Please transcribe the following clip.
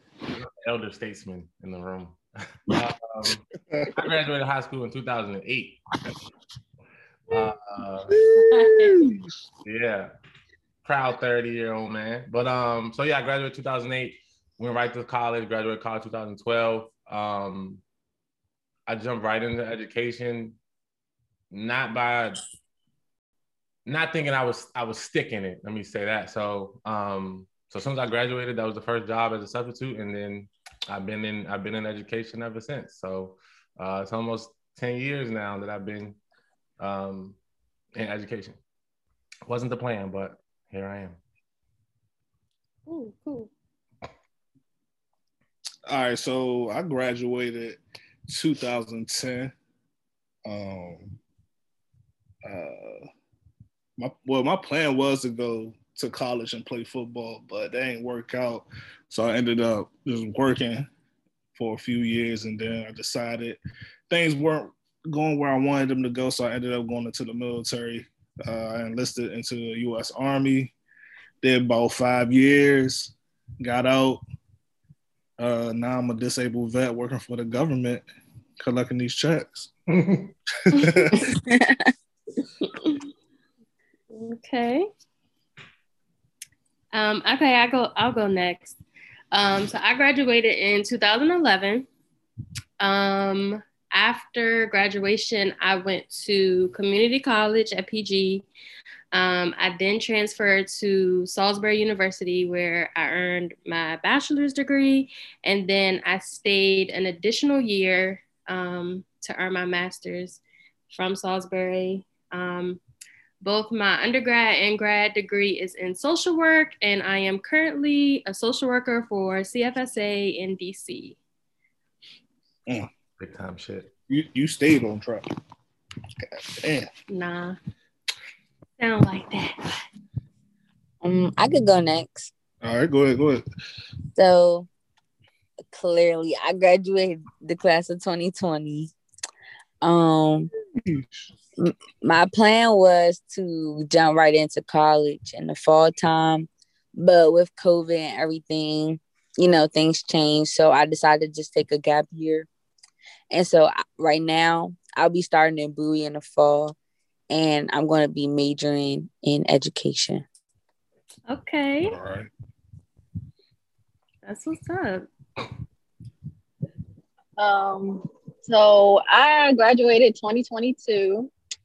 elder statesman in the room. um, I graduated high school in 2008. Uh, yeah, proud 30 year old man. But um, so yeah, I graduated 2008. Went right to college. Graduated college 2012. Um, I jumped right into education, not by not thinking I was I was sticking it. Let me say that. So um, so as soon as I graduated, that was the first job as a substitute, and then I've been in I've been in education ever since. So uh, it's almost 10 years now that I've been um, in education. Wasn't the plan, but here I am. Ooh, cool. All right, so I graduated 2010. Um, uh, my well, my plan was to go to college and play football, but that ain't work out. So I ended up just working for a few years, and then I decided things weren't going where I wanted them to go. So I ended up going into the military. Uh, I enlisted into the U.S. Army. Did about five years. Got out. Uh, now I'm a disabled vet working for the government, collecting these checks. Okay. Um, okay, I go. I'll go next. Um, so I graduated in 2011. Um, after graduation, I went to community college at PG. Um, I then transferred to Salisbury University, where I earned my bachelor's degree, and then I stayed an additional year um, to earn my master's from Salisbury. Um, both my undergrad and grad degree is in social work, and I am currently a social worker for CFSA in DC. Mm. Big time shit. You you stayed on track. God damn. Nah, sound like that. Um, I could go next. All right, go ahead, go ahead. So clearly, I graduated the class of 2020. Um, my plan was to jump right into college in the fall time, but with COVID and everything, you know, things changed. So I decided to just take a gap year. And so right now, I'll be starting in Bowie in the fall, and I'm going to be majoring in education. Okay, All right. that's what's up. Um, so I graduated 2022.